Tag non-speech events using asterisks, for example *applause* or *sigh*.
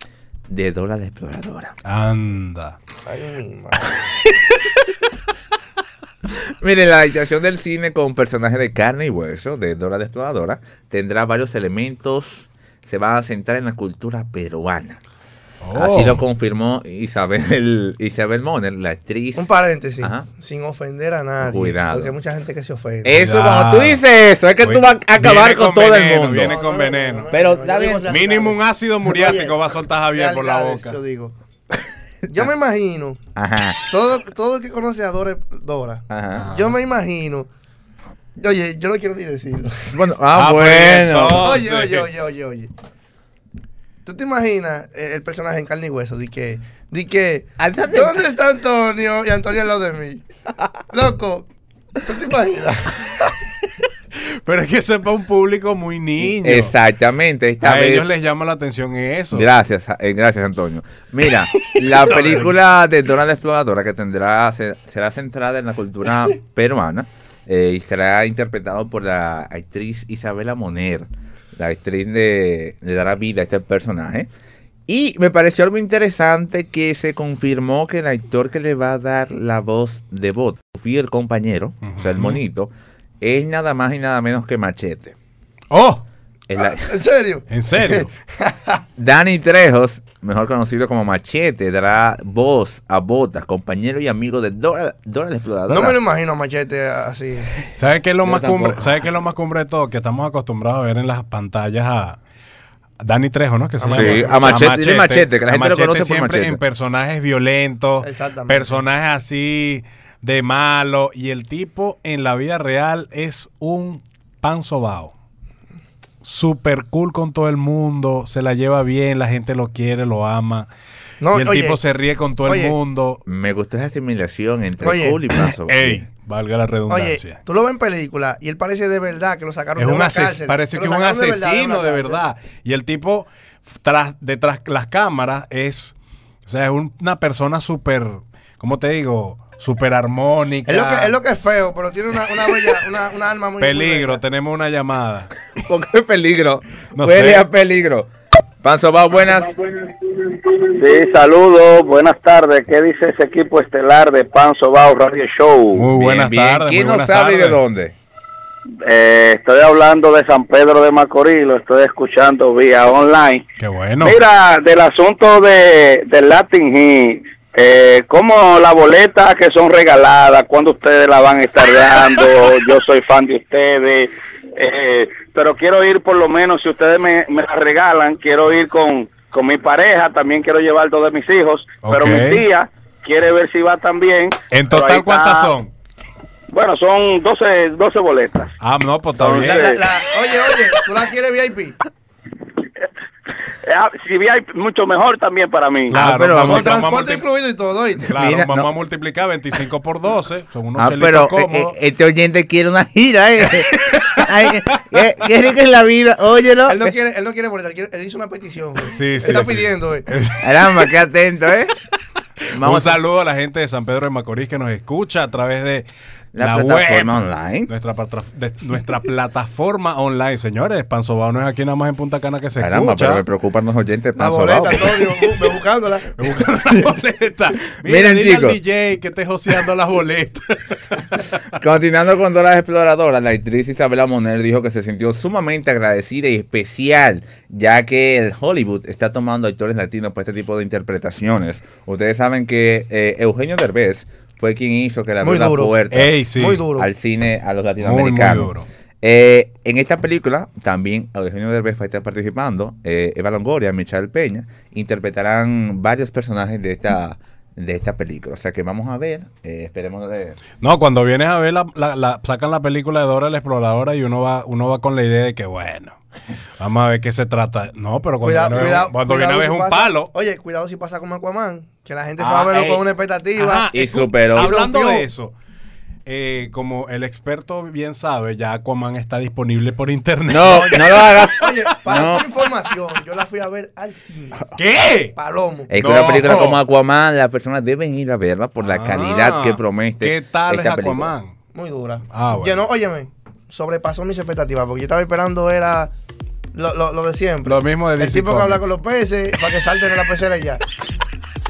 de Dora la Exploradora. Anda. Miren, la adaptación del cine con personaje de carne y hueso de Dora la Exploradora tendrá varios elementos, se va a centrar en la cultura peruana. Oh. Así lo confirmó Isabel, *laughs* Isabel Moner, la actriz. Un paréntesis, Ajá. sin ofender a nadie. Cuidado. Eh, Porque hay mucha gente que se ofende. Eso, cuando tú dices eso, es que tú Oye, vas a acabar viene con, con todo el veneno, mundo. viene con veneno. Pero, yo está digo bien. realidades. Mínimo un ácido muriático Oye, va a soltar Javier por la realidades, boca. Yo digo. *laughs* Yo me imagino, Ajá, todo, todo el que conoce a Dora, Dora, *laughs* Ah. ajá. yo me imagino. Oye, yo no quiero ni decirlo. Bueno, ah, Ah, pues, bueno. entonces. Oh, *laughs* oye, sí. oye, oye, oye, oye. ¿Tú te imaginas eh, el personaje en carne y hueso? Di que, di que, ¿A dónde- ¿dónde está Antonio? Y Antonio al lado de mí. Loco, ¿tú te imaginas? *laughs* Pero es que eso es para un público muy niño. Exactamente, esta A vez. ellos les llama la atención eso. Gracias, eh, gracias Antonio. Mira, la película de Dora la Exploradora que tendrá se- será centrada en la cultura peruana eh, y será interpretado por la actriz Isabela Moner. La actriz le, le dará vida a este personaje. Y me pareció algo interesante que se confirmó que el actor que le va a dar la voz de Bot, su fiel compañero, o sea, el Ujú. monito, es nada más y nada menos que Machete. Oh, El a- ¿En serio? *laughs* en serio. Dani Trejos, mejor conocido como Machete, dará voz a Botas, compañero y amigo de Dora, Dora la Exploradora. No me lo imagino a Machete así. ¿Sabes qué es lo Yo más cumbre? tampoco. ¿Sabes qué es lo más cumbre de todo? Que estamos acostumbrados a ver en las pantallas a Dani Trejo, ¿no? Que se Sí, llama. a Machete, dile Machete, que la A gente lo conoce por siempre Machete. en personajes violentos, Exactamente. personajes así de malo y el tipo en la vida real es un pan sobao. Super cool con todo el mundo, se la lleva bien, la gente lo quiere, lo ama. No, y el oye, tipo se ríe con todo oye. el mundo. Me gustó esa asimilación entre Oye. cool y paso. *laughs* *laughs* Ey, valga la Oye, redundancia. tú lo ves en película y él parece de verdad que lo sacaron Es de un una ases- cárcel. parece que lo es un sacaron de verdad de asesino una de cárcel. verdad. Y el tipo tras, detrás las cámaras es, o sea, es un- una persona súper, ¿cómo te digo? Súper armónica. Es lo, que, es lo que es feo, pero tiene una, una bella, una, una alma muy... Peligro, muy bella. tenemos una llamada. ¿Por qué peligro? No Huele sé. a peligro. Panzo va buenas. Sí, saludos, buenas tardes. ¿Qué dice ese equipo estelar de Pan Sobao Radio Show? Muy buenas bien, bien. tardes. ¿Quién no muy buenas sabe y de tardes. dónde? Eh, estoy hablando de San Pedro de Macorís, lo estoy escuchando vía online. Qué bueno. Mira, del asunto de, del Latin Hit, eh, como las boletas que son regaladas, cuando ustedes la van a estar *laughs* dando, yo soy fan de ustedes, eh, pero quiero ir por lo menos, si ustedes me, me la regalan, quiero ir con, con mi pareja, también quiero llevar dos de mis hijos, pero Ok. mi tía quiere ver si va también. En pero total, ahí está- ¿cuántas son? Bueno, son 12, 12 boletas. Ah, no, pues está La- bien. la- la- oye, oye, ¿tú la *laughs* quieres VIP? Eh, ah, si hay mucho mejor también para mí. Ah, pero vamos, vamos vamos Con a transporte multi- incluido y todo, ¿oíste? claro, Mira, vamos no. a multiplicar 25 por 12. Son unos Ah, chelitos pero eh, eh, cómodos. este oyente quiere una gira, *laughs* ¿eh? Ay, qué, qué rica es la vida, óyelo. Él no quiere, él no quiere boletar, él, quiere- él hizo una petición. güey. Sí, Él sí, está sí. pidiendo, güey. *laughs* Caramba, qué atento, ¿eh? un Vamos a saludo a la gente de San Pedro de Macorís que nos escucha a través de la, la, web. plataforma online. Nuestra, patra- de- nuestra plataforma online, señores. Panzobao no es aquí nada más en Punta Cana que se Caramba, escucha. pero me preocupan los oyentes La Panzo boleta, Bao. Antonio, bu- ve buscándola. Me buscan la boleta. Mira, Miren, dile al chicos. DJ que esté joseando las boletas. Continuando con Dora la Exploradora, la actriz Isabela Moner dijo que se sintió sumamente agradecida y especial, ya que el Hollywood está tomando actores latinos para este tipo de interpretaciones. Ustedes saben que eh, Eugenio Derbez fue quien hizo que le abrió Muy las duro. puertas Ey, sí. Muy duro. al cine a los Muy, muy latinoamericanos. duro. Eh, en esta película también Eugenio Derbez va a estar participando, eh, Eva Longoria, Michelle Peña, interpretarán varios personajes de esta de esta película. O sea que vamos a ver, eh, esperemos de... *laughs* No, cuando vienes a ver, la, la- la- sacan la película de Dora la Exploradora y uno va, uno va con la idea de que, bueno, vamos a ver qué se trata. No, pero *laughs* cuando Cuidado, viene, a ver- cuidado. cuando cuidado viene a ver si un pasa- palo. eh, Oye, cuidado si pasa como Aquaman, que la gente Ah, fue a verlo ey. con una expectativa. Ajá, Y escu- superó. Hablando Y rompió. de eso, eh, como el experto bien sabe, ya Aquaman está disponible por internet. No, no lo hagas. Oye, para No. tu información, yo la fui a ver al cine. ¿Qué? Palomo. Es que No. una película como Aquaman, las personas deben ir a verla por la Ah, calidad que promete. ¿Qué tal esta es película. Aquaman? Muy dura. Ah, bueno. Yo no, óyeme, sobrepasó mis expectativas porque yo estaba esperando era lo, lo- lo de siempre. Lo mismo de El DC tipo que habla Comics. con los peces para que salten de la pecera y ya.